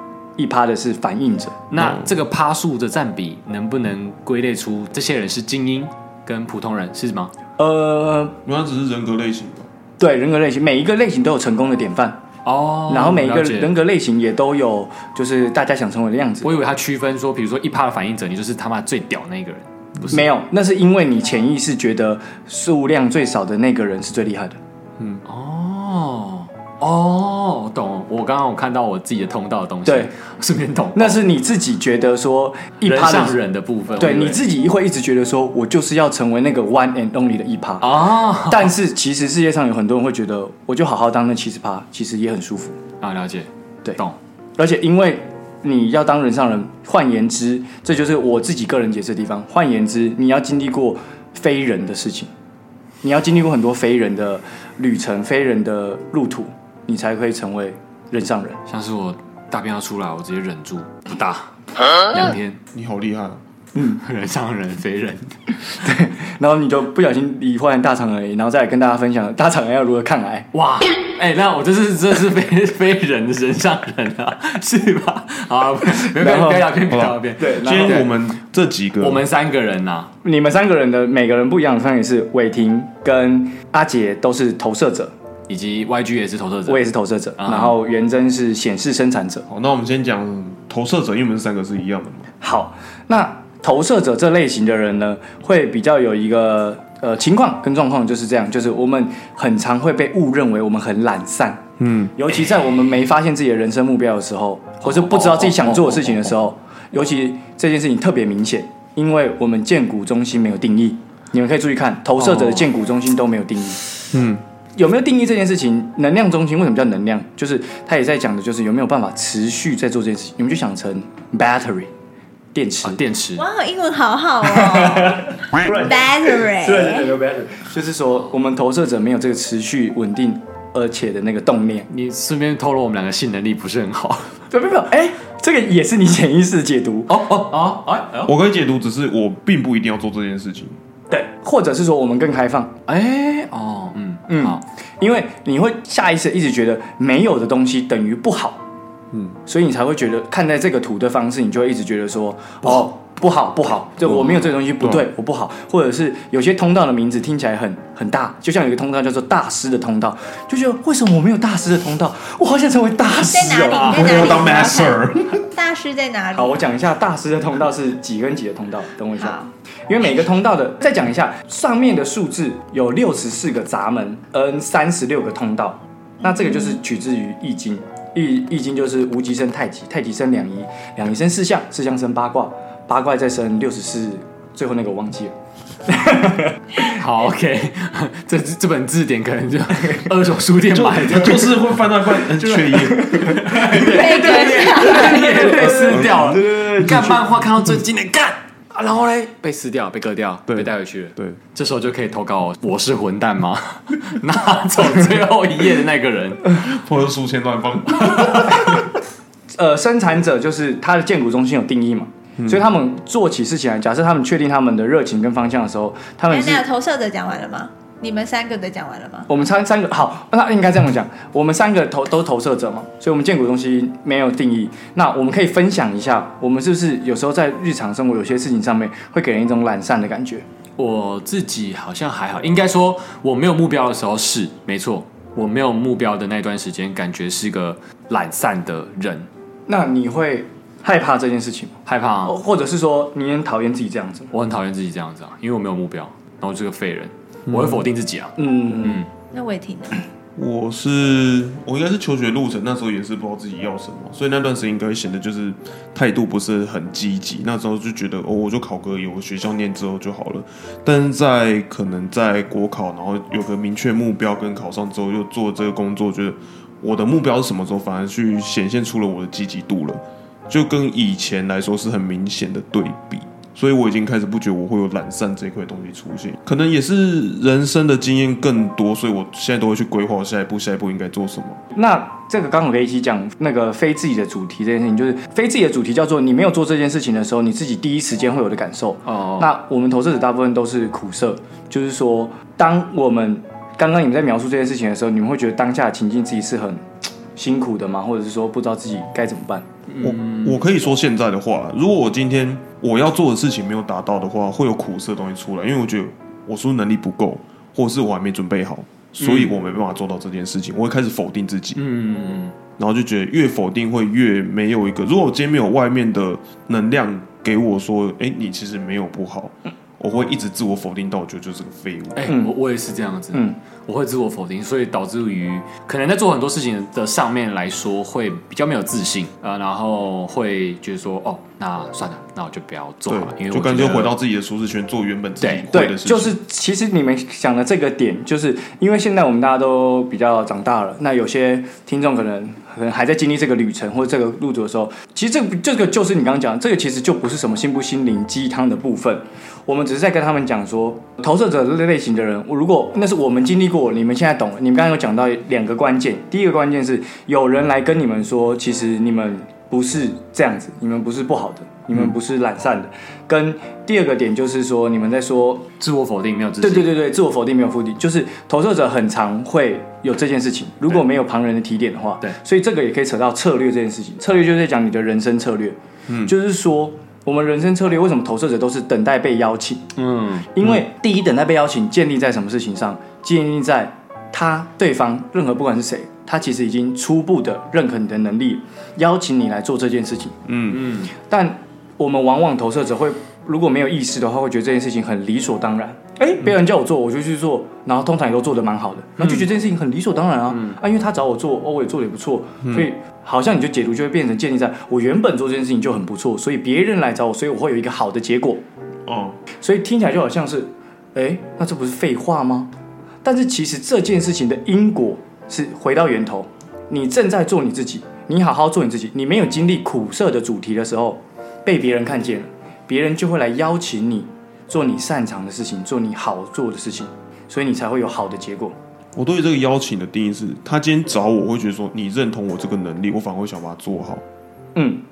一趴的是反应者。那这个趴数的占比能不能归类出这些人是精英跟普通人是吗？呃，因为它只是人格类型吧。对，人格类型，每一个类型都有成功的典范，哦，然后每一个了解人格类型也都有就是大家想成为的样子。我以为它区分说，比如说一趴的反应者，你就是他妈最屌那一个人，不是？没有，那是因为你潜意识觉得数量最少的那个人是最厉害的。哦哦，我懂了。我刚刚我看到我自己的通道的东西，对，顺便懂。那是你自己觉得说一人趴上的，人的部分，对，我以为你自己会一直觉得说我就是要成为那个 one and only 的一趴。哦但是其实世界上有很多人会觉得，我就好好当那七十趴，其实也很舒服。啊，了解，对懂。而且因为你要当人上人，换言之，这就是我自己个人解释的地方。换言之，你要经历过非人的事情，你要经历过很多非人的旅程、非人的路途，你才可以成为人上人。像是我大便要出来，我直接忍住不大，两天 你好厉害、啊，人上人非人，然后你就不小心罹患大肠癌，然后再来跟大家分享大肠癌要如何抗癌。哇！哎、那我这是这是非 非人人上人啊， 是吧？好啊，不要不然要后不要聊偏，不要聊偏。 对，今然后天我们这几个，我们三个人呐、你们三个人的每个人不一样的方也是伟霆跟阿杰都是投射者，以及 YG 也是投射者，我也是投射者，啊然后元真是显示生产者。好，那我们先讲投射者，因为我们三个是一样的嘛。好，那投射者这类型的人呢，会比较有一个呃情况跟状况就是这样，就是我们很常会被误认为我们很懒散，嗯，尤其在我们没发现自己的人生目标的时候，或是不知道自己想做的事情的时候，尤其这件事情特别明显，因为我们建股中心没有定义。你们可以注意看，投射者的建股中心都没有定义。嗯，有没有定义这件事情？能量中心为什么叫能量？就是他也在讲的，就是有没有办法持续在做这件事情。你们就想成 battery 电池啊，电池哇，英文好好哦，battery，就是说我们投射者没有这个持续稳定而且的那个动念。你顺便透露我们两个性能力不是很好。对，没有，哎，这个也是你潜意识的解读哦。哦，哎我可以解读，只是我并不一定要做这件事情。对，或者是说我们更开放，哎哦，嗯嗯，嗯好，因为你会下意识一直觉得没有的东西等于不好，嗯，所以你才会觉得看待这个图的方式，你就会一直觉得说哦不好嗯不好，就我没有这个东西不对，我不好，或者是有些通道的名字听起来很很大，就像有一个通道叫做大师的通道，就觉得为什么我没有大师的通道？我好想成为大师、在哪哦、里？在啊我哪要里？当我要看 master。 大师在哪里好，？我讲一下大师的通道是几跟几的通道，等我一下好。因为每个通道的，再讲一下，上面的数字有六十四个闸门，嗯，三十六个通道。那这个就是取自于《易经》，《易易经》就是无极生太极，太极生两仪，两仪生四象，四象生八卦，八卦再生六十四，最后那个我忘记了。好，OK，这 这本字典可能就二手书店买的，哎就是会翻到一半 缺一，被割下被撕掉了。对对对你看漫画看到最经典，干，啊然后嘞被撕掉，被割掉，对被带回去了。对，这时候就可以投稿我是混蛋吗？拿走最后一页的那个人。或者书签乱放。呃，生产者就是他的建股中心有定义嘛，所以他们做起事情来，假设他们确定他们的热情跟方向的时候，他哎们是那投射者讲完了吗？你们三个的讲完了吗？我们三三个好，那应该这样讲，我们三个投都投射者嘛，所以我们建股东西没有定义。那我们可以分享一下，我们是不是有时候在日常生活有些事情上面会给人一种懒散的感觉？我自己好像还好，应该说我没有目标的时候是没错，我没有目标的那段时间，感觉是个懒散的人，那你会害怕这件事情吗？害怕、啊哦，或者是说你很讨厌自己这样子吗？我很讨厌自己这样子啊，因为我没有目标，然后我是个废人，我会否定自己啊。嗯，嗯，那我也听了。我是我应该是求学路程，那时候也是不知道自己要什么，所以那段时间应该显得就是态度不是很积极。那时候就觉得哦，我就考个有学校念之后就好了。但是在可能在国考，然后有个明确目标跟考上之后，又做这个工作，觉得我的目标是什么时候，反而去显现出了我的积极度了，就跟以前来说是很明显的对比。所以我已经开始不觉我会有懒散这一块东西出现，可能也是人生的经验更多，所以我现在都会去规划下一步，下一步应该做什么。那这个刚好可以一起讲那个非自己的主题这件事情，就是非自己的主题叫做你没有做这件事情的时候，你自己第一时间会有的感受。哦，那我们投射者大部分都是苦涩，就是说，当我们刚刚你们在描述这件事情的时候，你们会觉得当下的情境自己是很辛苦的吗？或者是说不知道自己该怎么办？我我可以说现在的话，如果我今天我要做的事情没有达到的话，会有苦涩的东西出来，因为我觉得我是不是能力不够，或者是我还没准备好，所以我没办法做到这件事情，我会开始否定自己。嗯，然后就觉得越否定会越没有一个。如果我今天没有外面的能量给我说，哎，你其实没有不好，我会一直自我否定到我觉得就是个废物。哎、嗯我我也是这样子，嗯我会自我否定，所以导致于可能在做很多事情的上面来说，会比较没有自信，呃，然后会觉得说，哦，那算了，那我就不要做对了，，因为就我觉感得觉回到自己的舒适圈，做原本自己会对，的事情。就是其实你们想的这个点，就是因为现在我们大家都比较长大了，那有些听众可能可能还在经历这个旅程或者这个路途的时候，其实这个这个就是你刚刚讲的，这个其实就不是什么心不心灵鸡汤的部分，我们只是在跟他们讲说，投射者类型的人，我如果那是我们经历过，你们现在懂了，你们刚刚有讲到两个关键，第一个关键是有人来跟你们说，其实你们不是这样子，你们不是不好的。你们不是懒散的，跟第二个点就是说，你们在说自我否定没有自信，对对对对，自我否定没有目的，就是投射者很常会有这件事情。如果没有旁人的提点的话，对所以这个也可以扯到策略这件事情。策略就是在讲你的人生策略，嗯，就是说我们人生策略为什么投射者都是等待被邀请？嗯，因为第一，等待被邀请建立在什么事情上？建立在他对方任何不管是谁，他其实已经初步的认可你的能力，邀请你来做这件事情。嗯，但我们往往投射者会如果没有意识的话，会觉得这件事情很理所当然。哎，别人叫我做，我就去做，然后通常也都做得蛮好的，然后就觉得这件事情很理所当然啊。啊，因为他找我做，哦，我也做得也不错，所以好像你就解读就会变成建立在我原本做这件事情就很不错，所以别人来找我，所以我会有一个好的结果。哦，所以听起来就好像是，哎，那这不是废话吗？但是其实这件事情的因果是回到源头，你正在做你自己，你好好做你自己，你没有经历苦涩的主题的时候，被别人看见了，别人就会来邀请你做你擅长的事情，做你好做的事情，所以你才会有好的结果。我对这个邀请的定义是，他今天找我，我会觉得说你认同我这个能力，我反而会想把它做好。嗯，